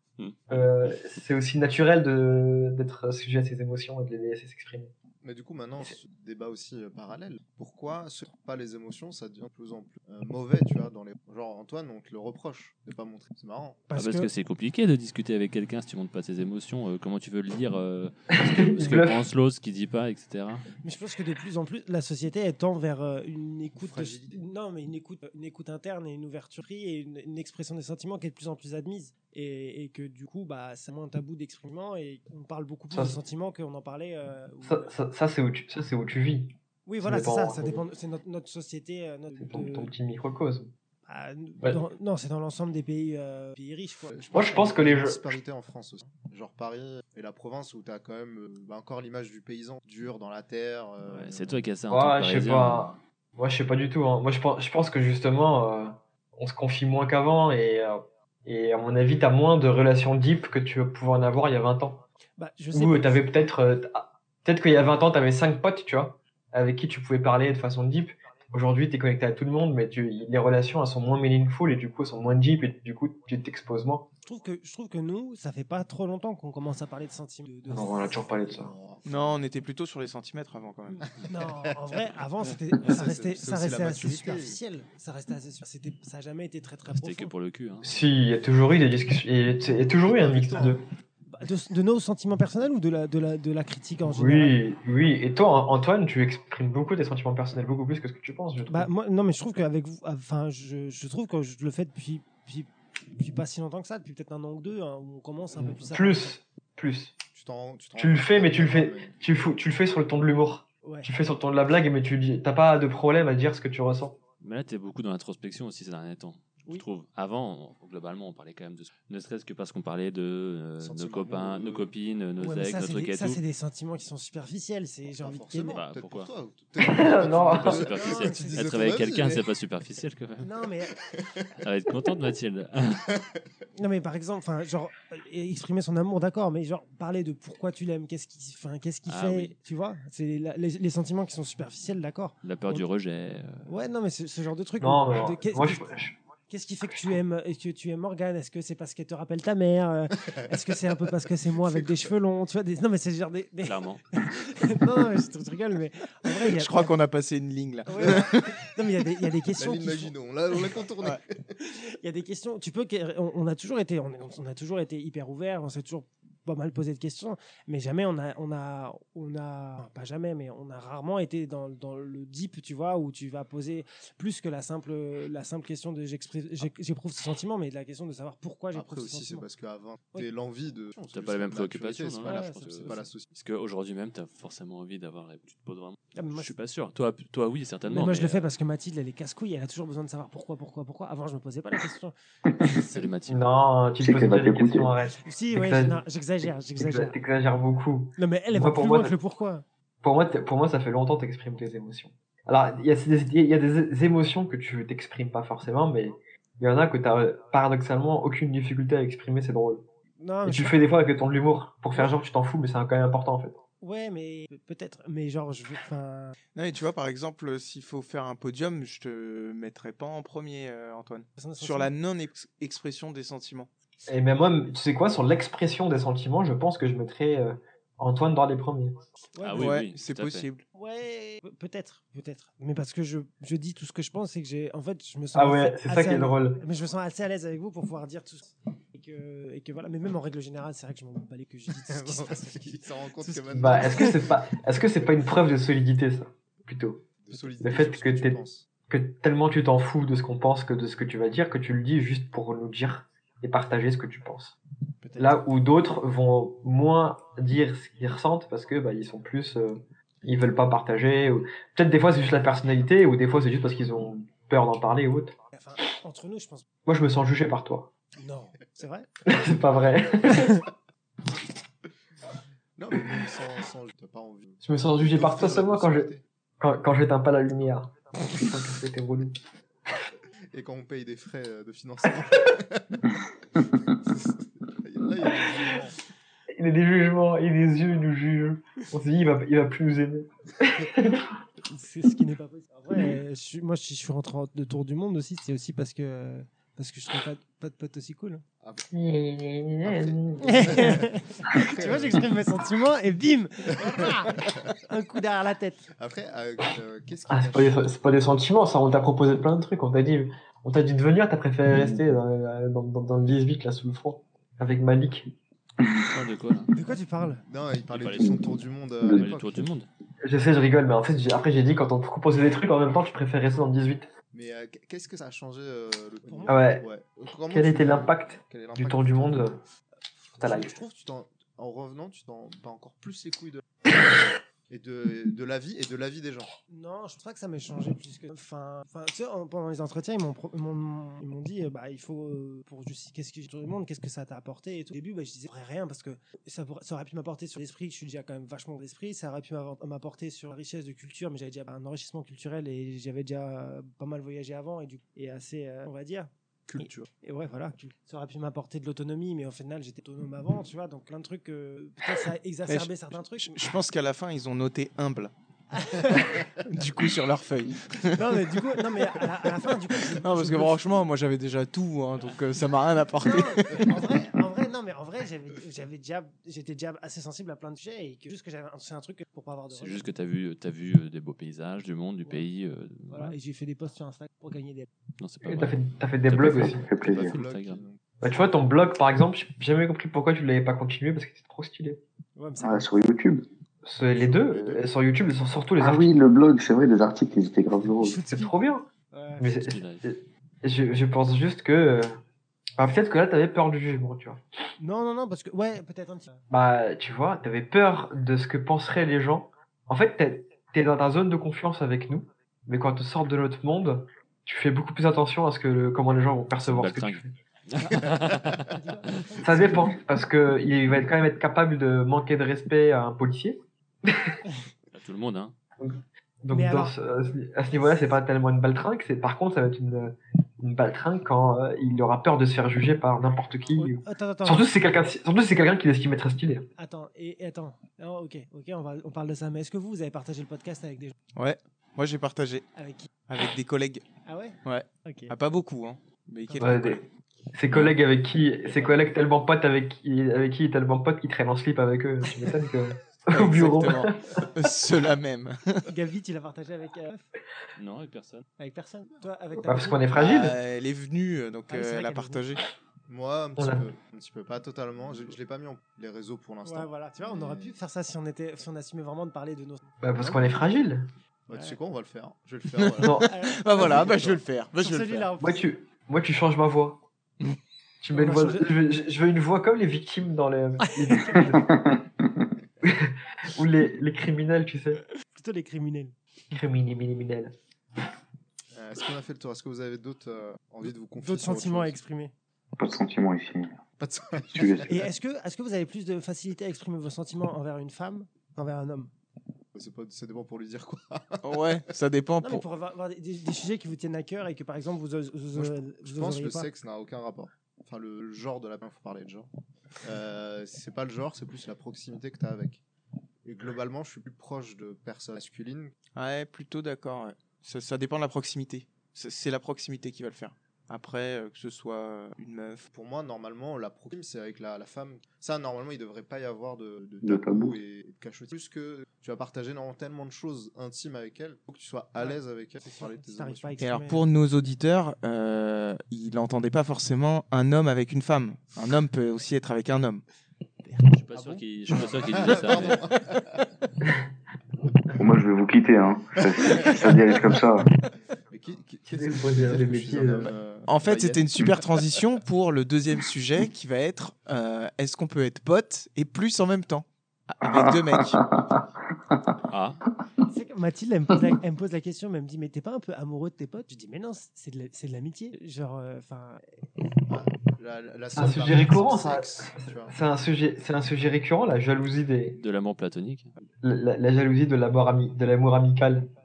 euh, c'est aussi naturel de- d'être sujet à ses émotions et de les laisser s'exprimer. Mais du coup, maintenant, ce débat aussi euh, parallèle. Pourquoi sur pas les émotions, ça devient de plus en plus euh, mauvais, tu vois, dans les... Genre, Antoine, on te le reproche de pas montrer. C'est marrant. Ah, Parce Parce, que, que c'est compliqué de discuter avec quelqu'un si tu montres pas tes émotions. euh, comment tu veux le dire euh, ce que, ce que Bluff. pense l'autre, ce qu'il dit pas, etc. Mais je pense que de plus en plus, la société elle tend vers euh, une écoute, de- Fragilité. non mais une écoute, une écoute interne et une ouverture et une, une expression des sentiments qui est de plus en plus admise et, et que du coup bah c'est moins tabou d'exprimement et on parle beaucoup plus Ça, de c'est- sentiments qu'on en parlait. euh, où- Ça, ça, ça, c'est où tu, ça c'est où tu vis, oui ça voilà c'est dépend, ça, hein, ça oui. dépend, c'est notre, notre société. euh, notre- c'est ton, de- ton petit microcosme. Ah, Ouais. dans- non c'est dans l'ensemble des pays, euh, pays riches quoi. Moi, je pense que Il les y a une jeux- disparité en France aussi. Genre Paris et la province où t'as quand même euh, bah, encore l'image du paysan dur dans la terre. euh, Ouais, c'est toi qui as ça. en tant que Ouais, je sais Parisien. pas. Moi, je sais pas du tout. hein. Moi, je pense, je pense que justement, euh, on se confie moins qu'avant et, euh, et à mon avis, t'as moins de relations deep que tu pouvais en avoir il y a 20 ans. Bah, je sais Ou pas. t'avais peut-être, euh, ah, peut-être qu'il y a 20 ans, t'avais 5 potes, tu vois, avec qui tu pouvais parler de façon deep. Aujourd'hui, t'es connecté à tout le monde, mais tu, les relations, elles sont moins meaningful et du coup, elles sont moins deep et du coup, tu t'exposes moins. Je trouve que je trouve que nous ça fait pas trop longtemps qu'on commence à parler de sentiments. de- de- Non, on a toujours parlé de ça. Oh, Non, on était plutôt sur les centimètres avant quand même. Non, en vrai, avant, c'était, c'est- ça restait, c'est aussi ça la restait assez maturité. superficiel. Ça restait assez sur- c'était- ça n'a jamais été très très profond. C'était que pour le cul. hein. Si, il y a toujours eu des discussions, il y a- il y a toujours eu un mix de. Bah, De, de nos sentiments personnels ou de la, de la, de la critique en général Oui, oui. Et toi, An- Antoine, tu exprimes beaucoup tes sentiments personnels, beaucoup plus que ce que tu penses, je trouve. bah, moi, Non, mais je trouve qu'avec vous, ah, enfin, je, je trouve que je le fais depuis, depuis, depuis pas si longtemps que ça, depuis peut-être un an ou deux, hein, où on commence un peu plus à. Mm. Mmh. plus, plus. Tu, t'en- t'en Tu le fais, mais tu le fais. Mais- Tu, le fous- tu le fais sur le ton de l'humour. Ouais. Tu le fais sur le ton de la blague, mais tu dis, t'as pas de problème à dire ce que tu ressens. Mais là, tu es beaucoup dans l'introspection aussi ces derniers temps. Oui. Je trouve. Avant, on- globalement, on parlait quand même de. Ne serait-ce que parce qu'on parlait de euh, nos Sentiments copains, amoureux. nos copines, nos Ouais, mais ex, ça, nos c'est trucs des, et ça, tout. c'est des sentiments qui sont superficiels. C'est, j'ai Pas envie de forcément, t'aimer. Bah, peut-être pourquoi pour toi, ou peut-être- Non. C'est pas Non, superficiel. tu disais Être ton avec avis, quelqu'un, mais- c'est pas superficiel quand même. Non, mais Elle va être contente, Mathilde. Non mais par exemple, enfin genre euh, exprimer son amour, d'accord, mais genre parler de pourquoi tu l'aimes, qu'est-ce qui, enfin qu'est-ce qui Ah fait, oui. tu vois, c'est la- les, les sentiments qui sont superficiels, d'accord. La peur du rejet. euh, Ouais, non mais ce, ce genre de truc. Non, de- mais de- qu'est- moi, je, je- Qu'est-ce qui fait que tu aimes, et que tu aimes Morgane Est-ce que c'est parce qu'elle te rappelle ta mère Euh, Est-ce que c'est un peu parce que c'est moi avec des cheveux longs Tu vois, des... non mais c'est genre des. des- Clairement. non, non, mais je, je rigole, mais en vrai, il y a- Je crois qu'on a passé une ligne là. Ouais, ouais. non mais il y a des, il y a des La questions. ligne qui font- Maginot, on l'a on l'a contournée. Ouais. Il y a des questions. Tu peux. On, on a toujours été. On, on a toujours été hyper ouvert. On s'est toujours pas mal posé de questions, mais jamais on a, on a, on a, enfin, pas jamais, mais on a rarement été dans, dans le deep, tu vois, où tu vas poser plus que la simple, la simple question de j'exprime- j'é- j'éprouve ce sentiment, mais de la question de savoir pourquoi Après j'éprouve ce aussi, c'est sentiment. parce qu'avant, Oui. t'es l'envie de. T'as pas les mêmes préoccupations, C'est non, pas là, la- je pense que- c'est pas la société. Parce qu'aujourd'hui même, t'as forcément envie d'avoir. Tu te poses vraiment. Ah, mais je moi, suis pas sûr. Toi, p- toi oui, Mais certainement. moi, je mais, le fais parce que Mathilde, elle est casse-couille, elle a toujours besoin de savoir pourquoi, pourquoi, pourquoi. Avant, je me posais pas la question. euh, Salut Mathilde. Non, tu C'est te poses qu'elle va pas la t'écouter. question, arrête. si, ouais, T'exagères. j'éna- j'exagère, j'exagère. T'exagères beaucoup. Non, mais elle, elle Moi, va pour plus moi, loin que ça- le pourquoi. Pour moi, t'es- pour moi, ça fait longtemps que t'exprimes tes émotions. Alors, il y, a des- il y a des émotions que tu t'exprimes pas forcément, mais il y en a que t'as euh, paradoxalement aucune difficulté à exprimer, c'est drôle. Non, Et Ah, mais tu je- le fais des fois avec ton de l'humour, pour faire genre que tu t'en fous, mais c'est quand même important en fait. ouais, mais pe- peut-être. Mais genre, je veux. Enfin, Non, mais tu vois, par exemple, euh, s'il faut faire un podium, je te mettrais pas en premier, euh, Antoine. Sur la non-expression des sentiments. Et même moi, tu sais quoi, sur l'expression des sentiments, je pense que je mettrais euh, Antoine dans les premiers. Ouais, Ah mais- oui, ouais, oui, c'est tout à fait. possible. Ouais, pe- peut-être, peut-être. Mais parce que je, je dis tout ce que je pense et que j'ai. En fait, je me sens. Ah ouais, assez- c'est ça qui assez est à- drôle. Mais je me sens assez à l'aise avec vous pour pouvoir dire tout ce- et que, et que voilà. Mais même en règle générale, c'est vrai que je m'en bats les que je dis tout ce qui se passe. Il s'en rend compte Tout ce que qui- maintenant. Bah, est-ce que c'est pas, est-ce que c'est pas une preuve de solidité ça, plutôt de solidité le fait sur ce que tu t'es- penses. que tellement tu t'en fous de ce qu'on pense que de ce que tu vas dire que tu le dis juste pour nous dire et partager ce que tu penses. Peut-être. Là où d'autres vont moins dire ce qu'ils ressentent parce que bah, ils sont plus, euh, ils veulent pas partager. Ou... Peut-être des fois c'est juste la personnalité ou des fois c'est juste parce qu'ils ont peur d'en parler ou autre. Enfin, entre nous, je pense. Moi je me sens jugé par toi. Non, c'est vrai. c'est pas vrai. Non, mais même sans, sans t'as pas envie. Je me sens jugé par toi T'offrir la seulement quand je possibilité. quand, quand j'éteins pas la lumière. Je pense que c'était relou. Et quand on paye des frais euh, de financement. Là, il y a du jugement. Il a des jugements et des yeux il nous juge. On se dit il va il va plus nous aimer. C'est ce qui n'est pas possible. En vrai, euh, je suis- moi, si je suis rentré en- de tour du monde aussi, c'est aussi parce que, euh, parce que je trouve pas, pas de potes aussi cool. hein. tu euh, vois, j'exprime mes sentiments et bim Ah Un coup derrière la tête. Après, euh, euh, qu'est-ce qui Ah, t'a c'est pas, des, changé c'est pas des sentiments, ça. On t'a proposé plein de trucs. On t'a dit, on t'a dit de venir, t'as préféré rester dans, dans, dans, dans le 18, là, sous le front, avec Malik. Parle de quoi là De quoi tu parles Non, il parlait parlait de son de- tour du monde. euh, à Parle du l'époque. tour du monde. Je sais, je rigole, mais en fait, j'ai- après, j'ai dit, quand on te proposait des trucs, en même temps, tu préfères rester dans le 18. Mais euh, qu'est-ce que ça a changé euh, le tour du Ah ouais. monde Ouais. Comment Quel tu- était l'impact quel est du l'impact tour du monde euh, sur ta Je, life je trouve que tu t'en- en revenant, tu t'en bats encore plus les couilles de et de, de la vie et de la vie des gens. Non, je trouve pas que ça m'ait changé plus que. Enfin, enfin, tu sais, en- pendant les entretiens, ils m'ont pro- ils m'ont ils m'ont dit, euh, bah, il faut euh, pour justifier qu'est-ce que j'ai du monde, qu'est-ce que ça t'a apporté. Et tout. Au début, bah, je disais Ouais, rien parce que ça, pourrait- ça aurait pu m'apporter sur l'esprit. Je suis déjà quand même vachement d'esprit. Ça aurait pu m'avoir- m'apporter sur la richesse de culture, mais j'avais déjà un enrichissement culturel et j'avais déjà euh, pas mal voyagé avant et du et assez, euh, on va dire. Culture. Et ouais, voilà. tu- Ça aurait pu m'apporter de l'autonomie, mais au final, j'étais autonome avant, tu vois. Donc, plein de trucs, euh, peut-être ça a exacerbé certains trucs. Je, je pense qu'à la fin, ils ont noté humble. du coup, sur leur feuille. Non, mais du coup, non, mais à la, à la fin, du coup. je- Non, parce je que me- franchement, moi, j'avais déjà tout, hein, donc euh, ça m'a rien apporté. Non, en vrai, en vrai, non, mais en vrai, j'avais- j'avais déjà, j'étais déjà assez sensible à plein de sujets et que juste que j'avais, c'est un truc que- pour pas avoir de. C'est regrets. juste que t'as vu, t'as vu euh, des beaux paysages, du monde, du Ouais. pays. euh, Voilà, et j'ai fait des posts sur Instagram pour gagner des. Non, c'est pas Et T'as fait, vrai. t'as fait des T'as blogs pas aussi. Ça me fait Pas plaisir. de blog, Instagram. donc. Bah, tu vois, ton blog, par exemple, j'ai jamais compris pourquoi tu l'avais pas continué parce que c'était trop stylé. Ouais, mais ça- Ah, sur YouTube. C'est Les deux, euh, sur YouTube, sur- surtout les Ah articles. oui, le blog, c'est vrai, les articles, ils étaient grave drôles. C'est trop bien. Ouais. Mais Parce c'est- qu'il a- je, je pense juste que. euh, bah, peut-être que là, t'avais peur du jugement, tu vois. Non, non, non, parce que ouais, peut-être un petit. Bah, tu vois, t'avais peur de ce que penseraient les gens. En fait, t'es- t'es dans ta zone de confiance avec nous, mais quand tu sors de notre monde, tu fais beaucoup plus attention à ce que le- comment les gens vont percevoir ce que tu fais. Ça dépend, parce que il va être quand même être capable de manquer de respect à un policier. à tout le monde, hein. Donc, Mais dans alors- ce- à ce- à ce niveau-là, c'est pas tellement une baltringue. C'est par contre, ça va être une, une baltringue quand euh, il aura peur de se faire juger par n'importe qui. Oh, Attends, attends, Surtout si c'est quelqu'un, surtout si c'est quelqu'un qui estime être stylé. attends, et, et attends. Oh, ok, ok, on, va, on parle de ça. Mais est-ce que vous, vous avez partagé le podcast avec des gens Ouais, moi, j'ai partagé avec qui avec des collègues. Ah ouais. Ouais. Ok. Ah, pas beaucoup, hein. Mais quelques Ouais, collègues. Ses collègues avec qui, ses collègues tellement potes avec qui, avec qui il est tellement pote qu'il traîne en slip avec eux. Tu m'étonnes que au bureau. Exactement. Euh, Ceux-là même. Gavi, tu l'as partagé avec euh, Non, avec personne. avec personne. Toi, avec. Ah, ta parce copine qu'on est fragile. Ah, elle est venue, donc Ah oui, c'est euh, vrai elle a qu'elle est partagé. Moi, un petit, Voilà. peu, un petit peu, pas totalement. Je, je l'ai pas mis en les réseaux pour l'instant. Ouais, voilà, tu vois, on aurait pu faire ça si on, était, si on assumait vraiment de parler de nos. Bah, parce qu'on est fragile. Ouais, Tu sais Ouais. quoi, on va le faire. hein. Je vais le faire. voilà. Non, Bah voilà, Vas-y, bah je vais d'accord. le faire. Ah, Bah, je Sur vais le faire. celui-là, en moi plus. tu, moi, tu changes ma voix. tu mets On une va voix changer. je, veux- je- je veux une voix comme les victimes dans les. les victimes de- Ou les, les criminels, tu sais. Plutôt les criminels. Criminels. Euh, Est-ce qu'on a fait le tour Est-ce que vous avez d'autres euh, envies de vous confier D'autres sur autre sentiments à chose exprimer. Pas de sentiments ici. Pas de sentiments. Sujet, Et c'est- est-ce que, est que vous avez plus de facilité à exprimer vos sentiments envers une femme qu'envers un homme C'est pas- ça dépend pour lui dire quoi. Ouais, ça dépend. Non, mais Pour... pour avoir, avoir des, des- des sujets qui vous tiennent à cœur et que par exemple vous, ose- vous, Moi, vous Je pense que oseriez le pas. sexe n'a aucun rapport. Enfin, le le genre de la il faut parler de genre. Euh, c'est pas le genre, c'est plus la proximité que tu as avec. Et globalement, je suis plus proche de personnes masculines. Ouais, plutôt d'accord. ouais. Ça, ça dépend de la proximité. C'est- C'est la proximité qui va le faire. Après, euh, que ce soit euh, une meuf. Pour moi, normalement, la proximité, c'est avec la, la femme. Ça, normalement, il devrait pas y avoir de, de, De tabou. et de cachottis. Plus que tu vas partager normalement tellement de choses intimes avec elle, faut que tu sois à Ouais. l'aise avec elle pour Si parler de tes t'arrives émotions. pas à Et exprimer- alors, pour nos auditeurs, euh, ils n'entendaient pas forcément un homme avec une femme. Un homme peut aussi être avec un homme. Je suis pas Ah sûr bon qu'il je suis pas sûr qu'il disait ça. mais- Pardon. Bon, moi, je vais vous quitter. Hein. Ça- Si ça dirige comme ça, Mais qui, qui, Tu qui sais, c'est- pour dire qui c'est des que je suis métiers, un euh, homme, euh, En fait, païen c'était une super transition pour le deuxième sujet qui va être euh, est-ce qu'on peut être pote et plus en même temps avec deux mecs Ah, Tu sais que Mathilde, elle me, pose la, elle me pose la question, mais elle me dit Mais t'es pas un peu amoureux de tes potes Je dis Mais non, c'est de la- c'est de l'amitié. Genre, euh, enfin. la, la, la un seule sujet variante, récurrent, c'est ça. le sexe, tu vois. C'est un sujet, c'est un sujet récurrent, la jalousie des, de l'amour platonique. la, la- la jalousie de l'amour ami- de l'amour amical.